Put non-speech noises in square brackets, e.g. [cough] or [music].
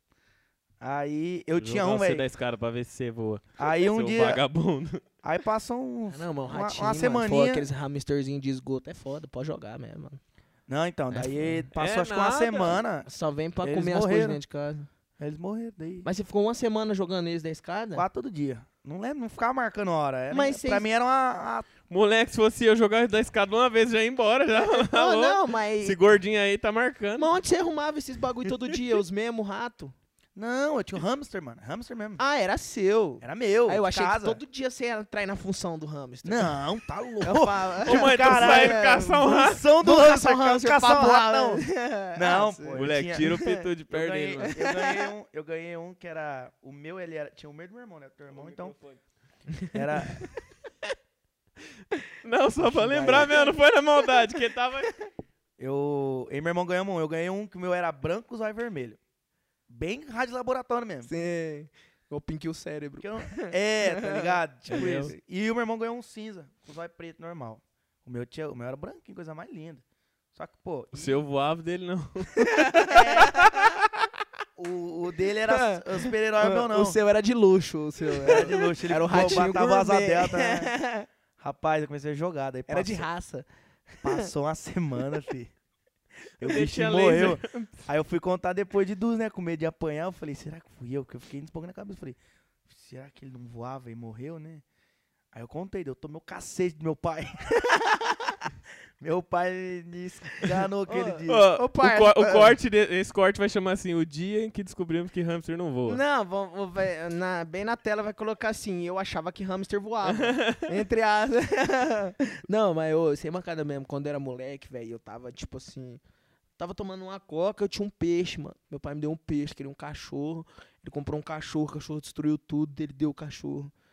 Aí eu tinha um, Você velho. dá esse cara pra ver se você voa. Aí um Seu dia. vagabundo. Aí passam uns. Ah, não, mano, uma- um ratinho. uma mano. semaninha. Pô, aqueles hamsterzinhos de esgoto é foda, pode jogar mesmo, mano. Não, então, daí passou É acho que uma nada. semana. Só vem pra Eles comer as coisas morreram. dentro de casa. Eles morreram daí. Mas você ficou uma semana jogando eles da escada? Quase todo dia. Não lembro, não ficava marcando hora. Era, Mas pra vocês- mim era uma. a- Moleque, se fosse eu jogar da escada uma vez, já ia [laughs] embora, já. Ah, Não, Alô? não, mas. Esse gordinho aí tá marcando. Mas onde você arrumava esses bagulho todo dia? Os mesmos rato? Não, eu tinha um hamster, mano. Hamster mesmo. Ah, era seu. Era meu. Aí Ah, eu de achei casa. que todo dia você ia entrar na função do hamster. Não, tá louco. Eu falo. Ô, mãe, tu Caralho, saiu é. caçar um rato. Função do hamster, caçar um rato, não. não. [laughs] Ah, Não, pô. Eu Moleque, tinha- tira o pitu de Eu perto ganhei, dele, mano. eu, ganhei um, eu ganhei um que era. O meu, ele era. Tinha o meu e do meu irmão, né? O teu irmão, então. [laughs] Era. Não, só pra lembrar mesmo, não foi na maldade, que [laughs] tava... Eu. Eu e meu irmão ganhamos um. Eu ganhei um que o meu era branco, zóio vermelho. Bem rádio laboratório mesmo. Sim. Eu pinquei o cérebro. Porque eu- é, tá [laughs] ligado? Tipo É isso. E o meu irmão ganhou um cinza, com zóio preto normal. O meu, tinha, o meu era branquinho, coisa mais linda. Só que, pô, O seu voava dele, não. o, o [laughs] dele era os super-herói, o meu não. Ah, O seu era de luxo, o seu. Era, de luxo, ele era o ratinho matava asa gourmet. delta, né? [laughs] Rapaz, eu comecei a jogar, daí [laughs] Era de passou- raça. Passou uma [laughs] semana, fi. O Eu bicho deixei a morreu. né? Aí eu fui contar depois de duas, né? Com medo de apanhar. Eu falei, será que fui eu? Porque eu fiquei um pouco na cabeça. Eu falei, será que ele não voava e morreu, né? Aí eu contei, eu tomei o cacete do meu pai. [laughs] meu pai me esganou aquele dia. Ó, Ô, o, pai, co- o ah. corte, de- esse corte vai chamar assim, o dia em que descobrimos que hamster não voa. Não, vamos- vamos- vai- na- bem na tela vai colocar assim, eu achava que hamster voava. entre as. [laughs] Não, mas eu, sem mancada mesmo, quando eu era moleque, velho, eu tava tipo assim. Tava tomando uma coca, eu tinha um peixe, mano. Meu pai me deu um peixe, queria um cachorro. Ele comprou um cachorro, o cachorro destruiu tudo, ele deu o cachorro.